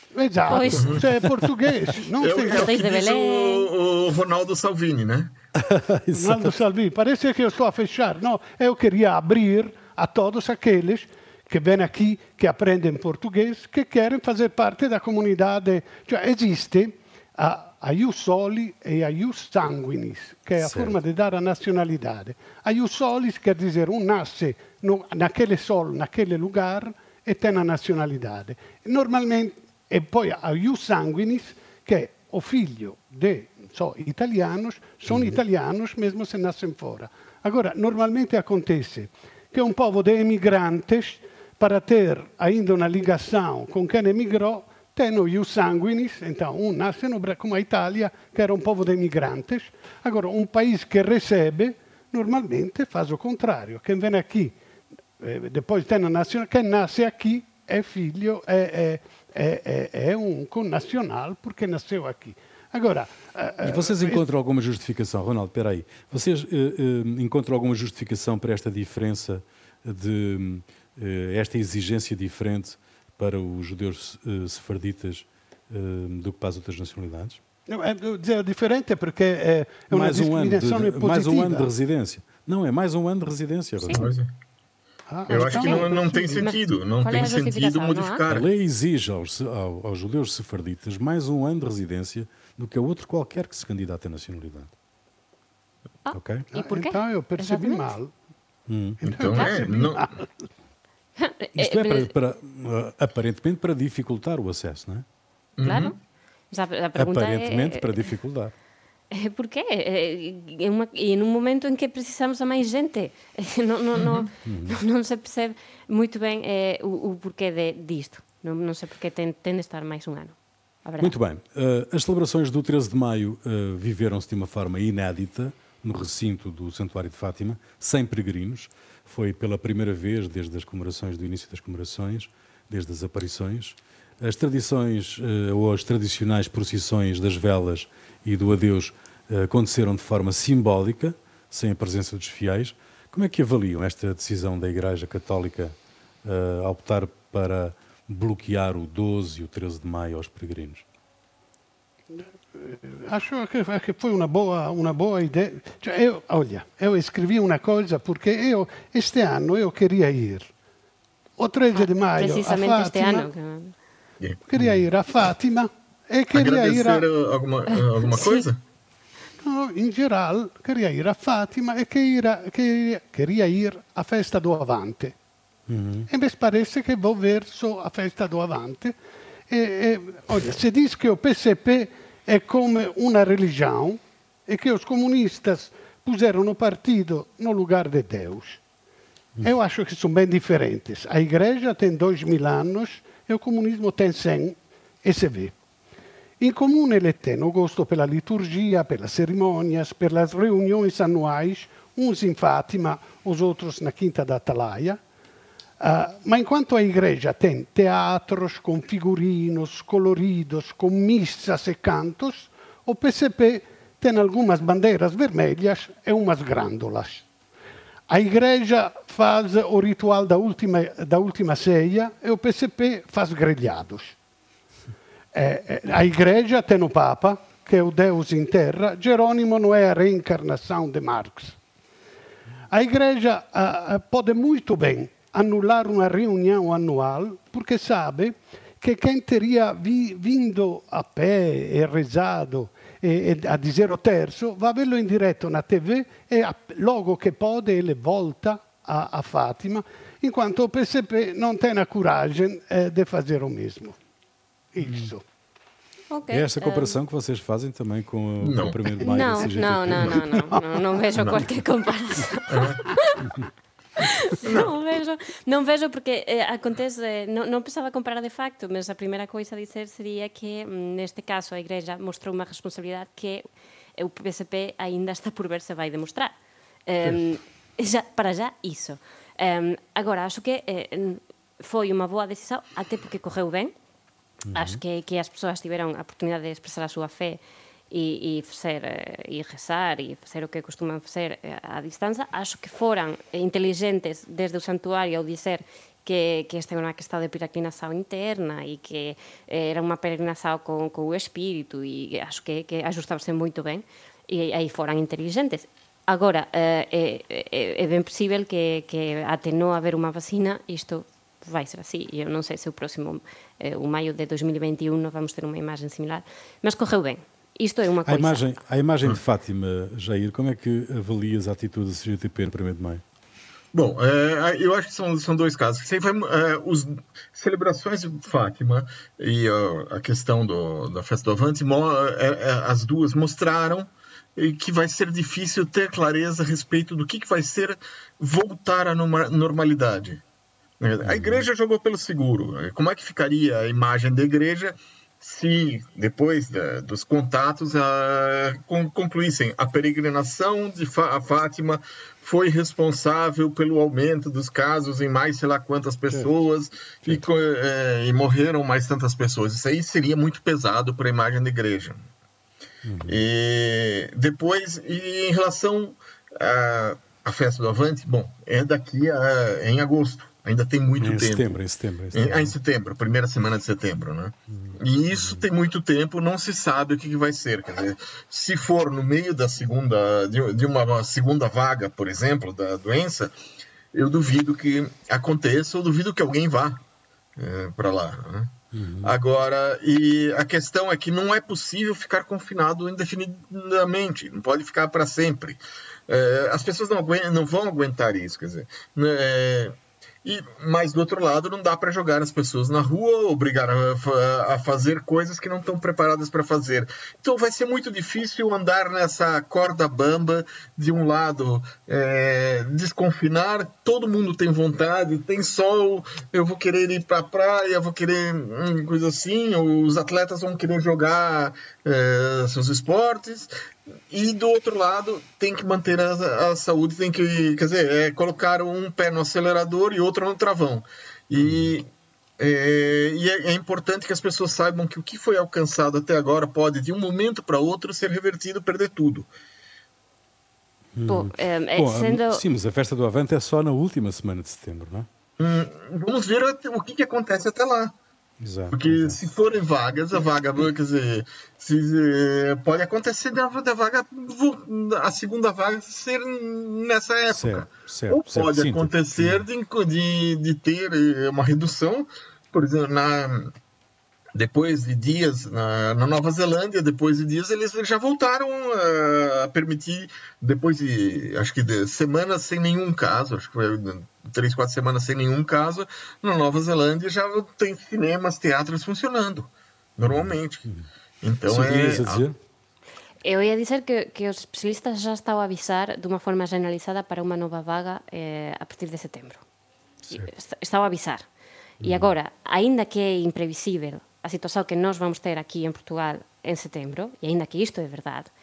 Exato, pois. é português. Não eu, sei. Eu o, o Ronaldo Salvini, né? Ronaldo Salvini, parece que eu estou a fechar. Não, eu queria abrir a todos aqueles que vêm aqui, que aprendem português, que querem fazer parte da comunidade. Cioè, existe a, a ius soli e a ius sanguinis, que é a certo. forma de dar a nacionalidade. A ius solis quer dizer um nasce no, naquele sol, naquele lugar e tem a nacionalidade. Normalmente e poi a ius sanguinis, que é o filho de so, italianos, são italianos mesmo se nascem fora. Agora, normalmente acontece que um povo de emigrantes, para ter ainda uma ligação com quem emigrou, tem o ius sanguinis, então um nasce no, como a Itália, que era um povo de emigrantes. Agora, um país que recebe, normalmente faz o contrário. Quem vem aqui, eh, depois tem a nacionalidade, quem nasce aqui é filho, é, é é, é, é um connacional porque nasceu aqui. Agora, e vocês encontram alguma justificação, Ronaldo? Espera aí. Vocês uh, uh, encontram alguma justificação para esta diferença de uh, esta exigência diferente para os judeus sefarditas do que para as outras nacionalidades? É, diferente porque é, é uma mais um ano de, Mais um ano de residência. Não, é mais um ano de residência. Ah, eu acho que não, não tem sentido. Não tem é sentido modificar. A lei exige aos, aos judeus sefarditas mais um ano de residência do que a outro qualquer que se candidate à nacionalidade. Ah, ok? E porquê? Então eu percebi Exatamente. mal. Hum. Então, então é. Não... Isto é para, para, aparentemente para dificultar o acesso, não é? Claro. Uhum. Aparentemente é, para dificultar. É porque é, é uma, e num momento em que precisamos a mais gente não, não, não, uhum. não, não se percebe muito bem é, o, o porquê de, disto. Não, não sei porque tem, tem de estar mais um ano muito bem. Uh, as celebrações do 13 de maio uh, viveram-se de uma forma inédita no recinto do Santuário de Fátima sem peregrinos. Foi pela primeira vez desde as comemorações do início das comemorações desde as aparições. As tradições uh, ou as tradicionais procissões das velas e do adeus uh, aconteceram de forma simbólica, sem a presença dos fiéis. Como é que avaliam esta decisão da Igreja Católica uh, a optar para bloquear o 12 e o 13 de maio aos peregrinos? Acho que, foi uma boa, uma boa ideia. Eu, olha, eu escrevi uma coisa porque eu, este ano eu queria ir. O 13 ah, de maio. Precisamente Fátima, este ano. Queria ir a Fátima e queria ir a... alguma, alguma coisa? No, in geral, queria ir a Fátima e queria, queria, queria ir à festa do Avante. Uhum. E me parece que vou ver só a festa do Avante. E, e, olha, se diz que o PCP é como uma religião e que os comunistas puseram o partido no lugar de Deus. Uhum. Eu acho que são bem diferentes. A igreja tem dois mil anos e o comunismo tem cem e se vê. In comune le têm o gosto pela liturgia, pelas cerimônias, pelas reuniões anuais, uns em Fátima, os outros na Quinta da Atalaia. Uh, mas enquanto a igreja tem teatros com figurinos coloridos, com missas e cantos, o PCP tem algumas bandeiras vermelhas e umas grândulas. A igreja faz o ritual da última, da última ceia e o PCP faz grelhados. É, é, a igreja tem o Papa, que é o Deus em terra, Jerônimo não é a reencarnação de Marx. A igreja ah, pode muito bem anular uma reunião anual, porque sabe que quem teria vi, vindo a pé e rezado e, e a dizer o terço, va vê-lo in diretto na TV e a, logo che pode ele volta a, a Fátima, enquanto o PCP não tem a coragem eh, de fazer o mesmo. Isso. Okay. É esta comparação um... que vocês fazem também com o, não. o primeiro de maio não, não, não, não, não, não, não vejo não. qualquer comparação. non vejo, non vejo porque eh, acontece, non, non pensaba comparar de facto, mas a primeira coisa a dizer sería que mm, neste caso a Igreja mostrou unha responsabilidade que o PSP aínda está por ver se vai demostrar. Um, xa, para já, iso. Um, agora, acho que eh, foi unha boa decisión, até porque correu ben, Uh -huh. Acho que, que as persoas tiveron a oportunidade de expresar a súa fe e, e facer e rezar e facer o que costuman facer eh, a distancia, acho que foran inteligentes desde o santuario ao dizer que, que esta era unha questão de peregrinação interna e que eh, era unha peregrinação con, con o espírito e acho que, que ajustarse moito ben e aí foran inteligentes. Agora, eh, é, é, é ben posible que, que até non haber unha vacina isto vai ser así. E eu non sei se o próximo, eh, o maio de 2021, vamos ter unha imagen similar, mas correu ben. Isto é uma coisa. A imagem, a imagem de Fátima, Jair, como é que avalias a atitude da CGTP no 1 de maio? Bom, é, eu acho que são, são dois casos. Sempre, é, os celebrações de Fátima e uh, a questão do, da festa do Avante, as duas mostraram que vai ser difícil ter clareza a respeito do que, que vai ser voltar à normalidade. A uhum. igreja jogou pelo seguro. Como é que ficaria a imagem da igreja se depois da, dos contatos concluíssem a peregrinação de Fátima foi responsável pelo aumento dos casos em mais sei lá quantas pessoas e, é, e, morreram mais tantas pessoas. Isso aí seria muito pesado para a imagem da igreja. Uhum. E depois, e em relação à, à festa do Avante, bom, é daqui a, em agosto. Ainda tem muito em tempo. Setembro, em setembro, em setembro. Em, em setembro, primeira semana de setembro, né? E isso tem muito tempo, não se sabe o que, que vai ser. Quer dizer, se for no meio da segunda, de, de uma segunda vaga, por exemplo, da doença, eu duvido que aconteça, ou duvido que alguém vá é, para lá. Né? Uhum. Agora, e a questão é que não é possível ficar confinado indefinidamente, não pode ficar para sempre. É, as pessoas não, não, vão aguentar isso, quer dizer. É, e, mas do outro lado, não dá para jogar as pessoas na rua, obrigar a, a fazer coisas que não estão preparadas para fazer. Então vai ser muito difícil andar nessa corda bamba de um lado, é, desconfinar, todo mundo tem vontade, tem sol, eu vou querer ir para a praia, vou querer hum, coisa assim, os atletas vão querer jogar é, seus esportes, e do outro lado tem que manter a, a, saúde, tem que, quer dizer, é colocar um pé no acelerador e outro no travão. E, é, e é, é, importante que as pessoas saibam que o que foi alcançado até agora pode, de um momento para outro, ser revertido, perder tudo. Hum. é, Bom, sendo... Sim, mas a festa do Avante é só na última semana de setembro, não é? Hum, vamos ver o que, que acontece até lá. Exato, Porque exato. se forem vagas, a vaga, quer dizer, se, eh, pode acontecer da, da vaga, a segunda vaga ser nessa época. Certo, certo, Ou pode certo, acontecer de, de, de ter eh, uma redução, por exemplo, na, depois de dias na, na, Nova Zelândia, depois de dias eles já voltaram a, a permitir, depois de acho que de semanas sem nenhum caso, acho que foi três, quatro semanas sem nenhum caso, na Nova Zelândia já tem cinemas, teatros funcionando normalmente. Então é. Dizer? Eu ia dizer que, que os especialistas já estão a avisar de uma forma generalizada para uma nova vaga eh, a partir de setembro. Estão a avisar. E agora, ainda que é imprevisível a situação que nós vamos ter aqui em Portugal em setembro, e ainda que isto é verdade,